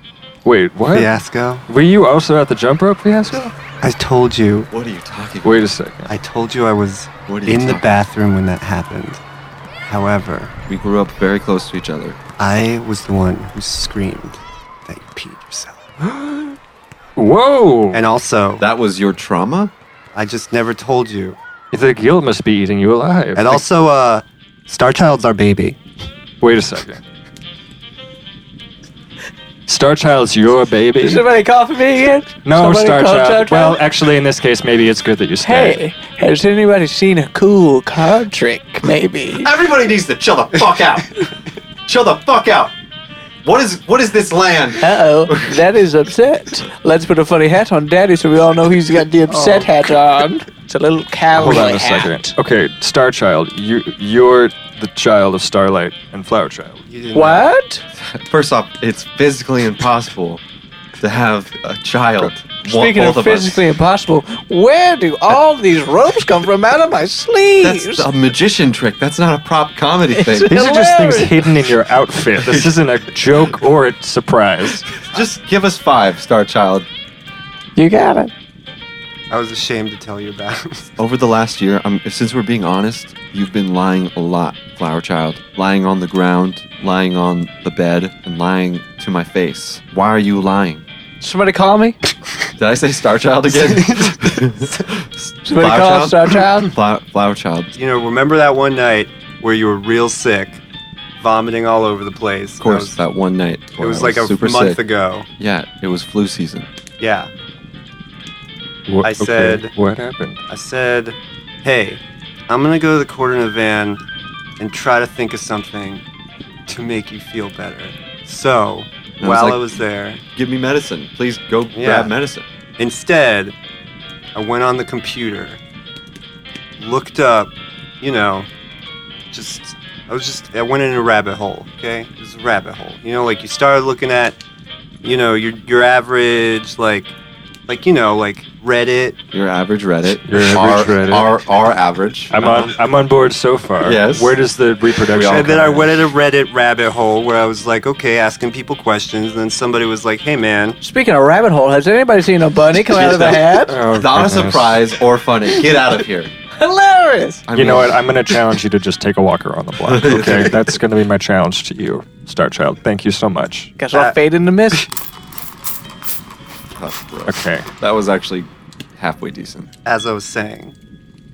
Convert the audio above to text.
Wait, what? fiasco? Were you also at the jump rope fiasco? I told you. What are you talking about? Wait a second. I told you I was What are you in the talking- bathroom when that happened. However, We grew up very close to each other. I was the one who screamed that you peed yourself. Whoa! And also, That was your trauma? I just never told you. the guilt must be eating you alive. And also, uh, Starchild's our baby. Wait a second. Starchild's your baby. Somebody call for me again? No, Somebody call Starchild. Well, actually, in this case, maybe it's good that you stayed. hey, has anybody seen a cool card trick? Maybe. Everybody needs to chill the fuck out. chill the fuck out. What is what is this land? Uh oh, Daddy's upset. Let's put a funny hat on Daddy so we all know he's got Oh, the upset hat on. It's a little cowboy Hold on a hat. second. Okay, Starchild, you you're the child of Starlight and Flower Child. You didn't What? First off, it's physically impossible to have a child. One- Speaking both of us. physically impossible, where do all these ropes come from out of my sleeves? That's a magician trick. That's not a prop comedy thing. These are just things Hilarious. hidden in your outfit. This isn't a joke or a surprise. just give us five, Star Child. you got it. know. I was ashamed to tell you about it. Over the last year, um, since we're being honest, you've been lying a lot, Flower Child. Lying on the ground, lying on the bed, and lying to my face. Why are you lying? Somebody call me. Did I say Star Child again? Somebody call Star Child. Flower, Flower Child. You know, remember that one night where you were real sick, vomiting all over the place? Of course, that one night. It where was I like a super month sick. ago. Yeah, it was flu season. Yeah. Wha- I said- what happened? I said, hey, I'm going to go to the corner of the van and try to think of something to make you feel better. So, was while like- I was there, Give me medicine. Please go Yeah. grab medicine. Instead, I went on the computer, looked up, you know, just I was just I went in a rabbit hole. Okay, it was a rabbit hole. You know, like you started looking at, you know, your your average like, like you know, like Reddit. Your average Reddit. Your average Reddit. Our, our average. I'm on I'm on board so far. Yes. Where does the reproduction? and then I come in? went in a Reddit rabbit hole where I was like, okay, asking people questions. And then somebody was like, hey man, Speaking of rabbit hole, has anybody seen a bunny come out of the hat? Not Oh, a goodness. surprise or funny. Get out of here. Hilarious. I you know mean, what? I'm going to challenge you to just take a walk around the block. Okay, that's going to be my challenge to you, Starchild. Thank you so much. Guess I'll fade in the mist. Okay. That was actually halfway decent. as I was saying,